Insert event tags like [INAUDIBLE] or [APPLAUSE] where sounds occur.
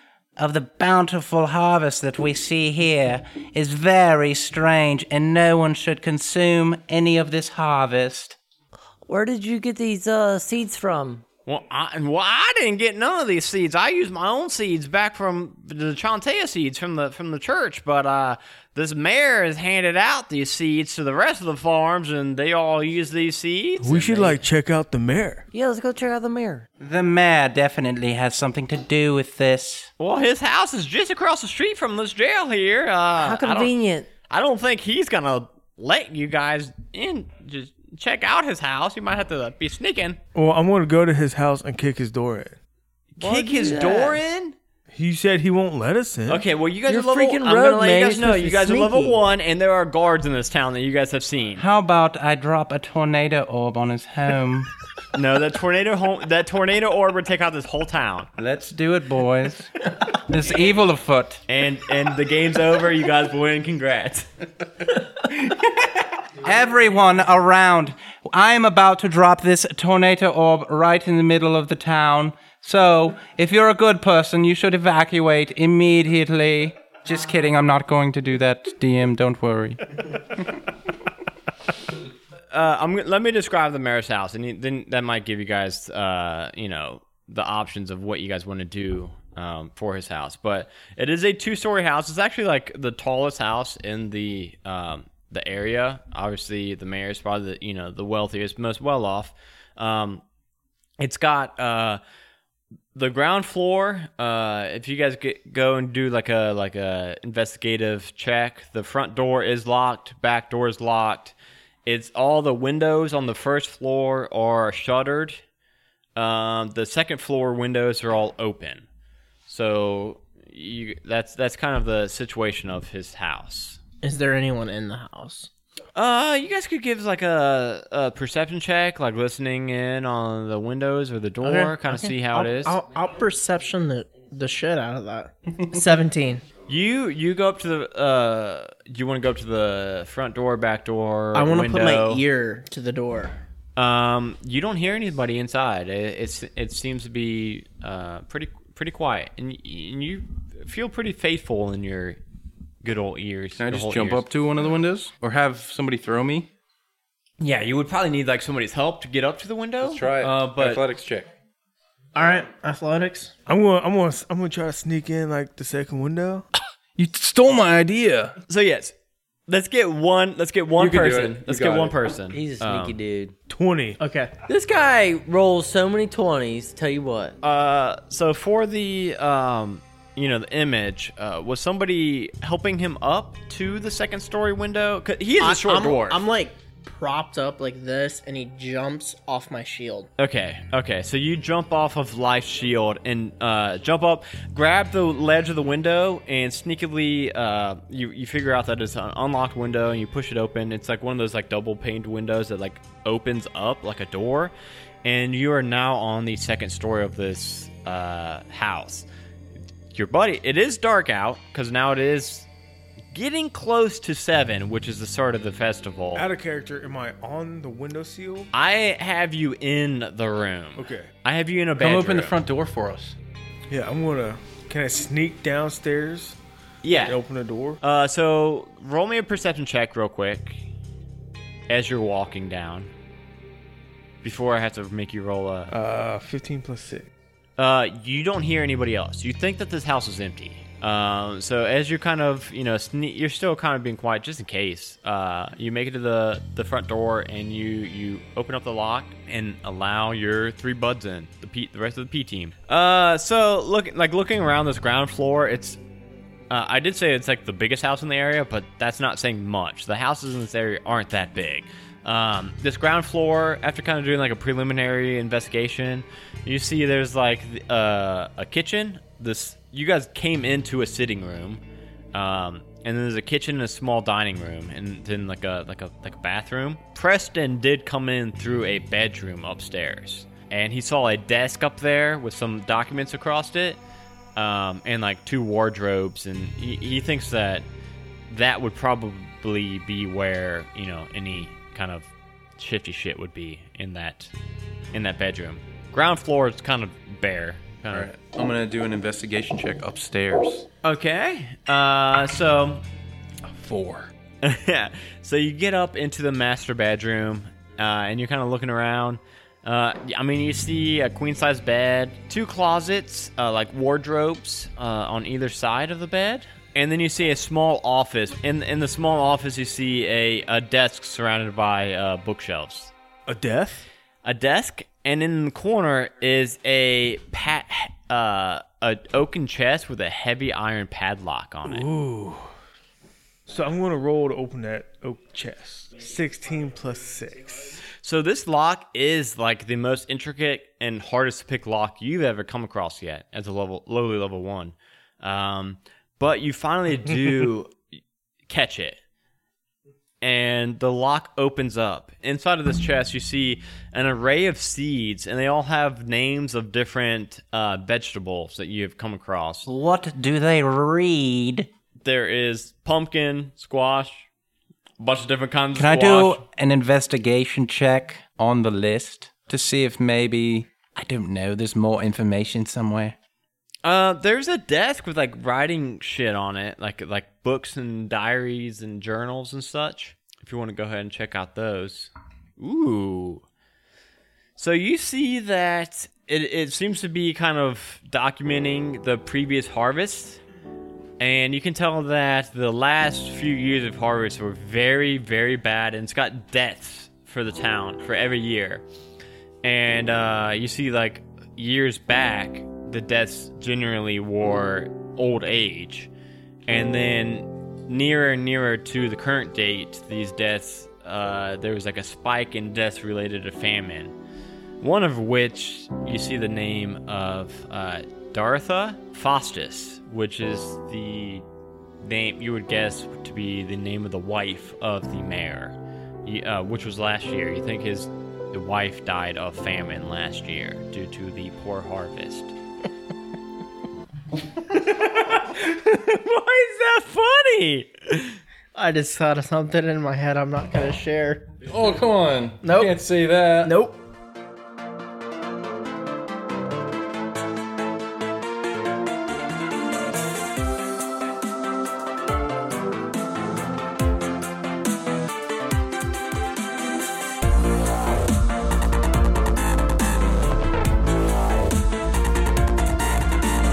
of the bountiful harvest that we see here is very strange, and no one should consume any of this harvest. Where did you get these uh, seeds from? well I, and well, I didn't get none of these seeds. I used my own seeds back from the Chauntea seeds from the from the church, but uh, this mayor has handed out these seeds to the rest of the farms, and they all use these seeds. We should they- like check out the mayor. Yeah, let's go check out the mayor. The mayor definitely has something to do with this. Well, his house is just across the street from this jail here. Uh, How I don't- convenient. I don't, think he's gonna let you guys in. Just check out his house. You might have to be sneaking. Well, I'm going to go to his house and kick his door in. Kick his door in. He said he won't let us in. Okay, well, you guys You're are level. freaking I'm gonna rogue, let man. you guys You're know. supposed to You be guys are level sneaky. one, and there are guards in this town that you guys have seen. How about I drop a tornado orb on his home? [LAUGHS] No, that tornado home, that tornado orb would take out this whole town. Let's do it, boys. There's evil afoot. And and the game's over. You guys win. Congrats. [LAUGHS] Everyone around. I am about to drop this tornado orb right in the middle of the town. So, if you're a good person, you should evacuate immediately. Just kidding, I'm not going to do that, DM, don't worry. [LAUGHS] Uh, I'm. Let me describe the mayor's house, and then that might give you guys, uh, you know, the options of what you guys want to do um, for his house. But it is a two-story house. It's actually like the tallest house in the um, the area. Obviously, the mayor's probably the you know the wealthiest, most well off. Um, it's got uh, the ground floor. Uh, if you guys get, go and do like a like a investigative check, the front door is locked, back door is locked. It's all the windows on the first floor are shuttered. Um, the second floor windows are all open. So you that's that's kind of the situation of his house. Is there anyone in the house? Uh, you guys could give like a, a perception check, like listening in on the windows or the door, Okay, kind of okay. see how I'll, it is. I'll, I'll perception the the shit out of that. [LAUGHS] Seventeen. You you go up to the uh you want to go up to the front door, back door, I want to put my window. ear to the door. Um, you don't hear anybody inside. It, it's it seems to be uh pretty pretty quiet, and, y- and you feel pretty faithful in your good old ears. Can I just jump ears. up to one of the windows, or have somebody throw me? Yeah, you would probably need like somebody's help to get up to the window. Let's try it. Uh, but athletics check. All right, athletics. I'm gonna, I'm gonna, I'm gonna try to sneak in like the second window. You stole my idea. so yes, let's get one. Let's get one You can do person. it. Let's got get one it. person. He's a Um, sneaky dude. Twenty. Okay. This guy rolls so many 20s. Tell you what. Uh, so for the um, you know, the image, uh, was somebody helping him up to the second story window? 'Cause he is a short I'm, dwarf. I'm like propped up like this, and he jumps off my shield. Okay, okay. So you jump off of life shield and uh, jump up, grab the ledge of the window, and sneakily uh, you you figure out that it's an unlocked window, and you push it open. It's like one of those like double paned windows that like opens up like a door, and you are now on the second story of this uh, house. Your buddy, it is dark out because now it is getting close to seven, which is the start of the festival. Out of character, am I on the window seal? I have you in the room. Okay. I have you in a Come open the front door for us. Yeah, I'm gonna. Can I sneak downstairs Yeah. open the door? Uh, so roll me a perception check real quick as you're walking down. Before I have to make you roll a. Uh, fifteen plus six. Uh, you don't hear anybody else. You think that this house is empty. Um, so as you're kind of, you know, sne- you're still kind of being quiet just in case. Uh, you make it to the the front door and you you open up the lock and allow your three buds in. The P, the rest of the P team. Uh, so look like looking around this ground floor, it's. Uh, I did say it's like the biggest house in the area, but that's not saying much. The houses in this area aren't that big. Um, this ground floor, after kind of doing like a preliminary investigation, you see there's like uh, a kitchen. This you guys came into a sitting room, um, and then there's a kitchen and a small dining room, and then like a like a like a bathroom. Preston did come in through a bedroom upstairs, and he saw a desk up there with some documents across it, um, and like two wardrobes, and he, he thinks that that would probably be where you know any kind of shifty shit would be in that in that bedroom. Ground floor is kind of bare. Kind All of. I'm gonna do an investigation check upstairs. Okay. Uh, so Four. [LAUGHS] yeah. So you get up into the master bedroom, uh, and you're kind of looking around. Uh, I mean, you see a queen size bed, two closets, uh, like wardrobes uh, on either side of the bed, and then you see a small office. In in the small office, you see a, a desk surrounded by uh, bookshelves. A desk. A desk, and in the corner is a pat uh, a oaken chest with a heavy iron padlock on it. Ooh. So I'm gonna roll to open that oak chest. Sixteen plus six. So this lock is like the most intricate and hardest to pick lock you've ever come across yet as a level lowly level one. Um, but you finally [LAUGHS] do catch it. And the lock opens up. Inside of this chest, you see an array of seeds, and they all have names of different uh, vegetables that you have come across. What do they read? There is pumpkin, squash, a bunch of different kinds Can of I squash. do an investigation check on the list to see if maybe I don't know, there's more information somewhere? Uh, there's a desk with like writing shit on it, like like books and diaries and journals and such. If you want to go ahead and check out those. Ooh. So you see that it, it seems to be kind of documenting the previous harvest. And you can tell that the last few years of harvest were very, very bad. And it's got deaths for the town for every year. And uh, you see, like, years back, the deaths generally were old age. And then nearer and nearer to the current date, these deaths, uh, there was like a spike in deaths related to famine. One of which you see the name of uh, Dartha Faustus, which is the name you would guess to be the name of the wife of the mayor, uh, which was last year. You think his wife died of famine last year due to the poor harvest. Why is that funny? I just thought of something in my head I'm not gonna share. Oh, come on. Nope. Can't say that. Nope.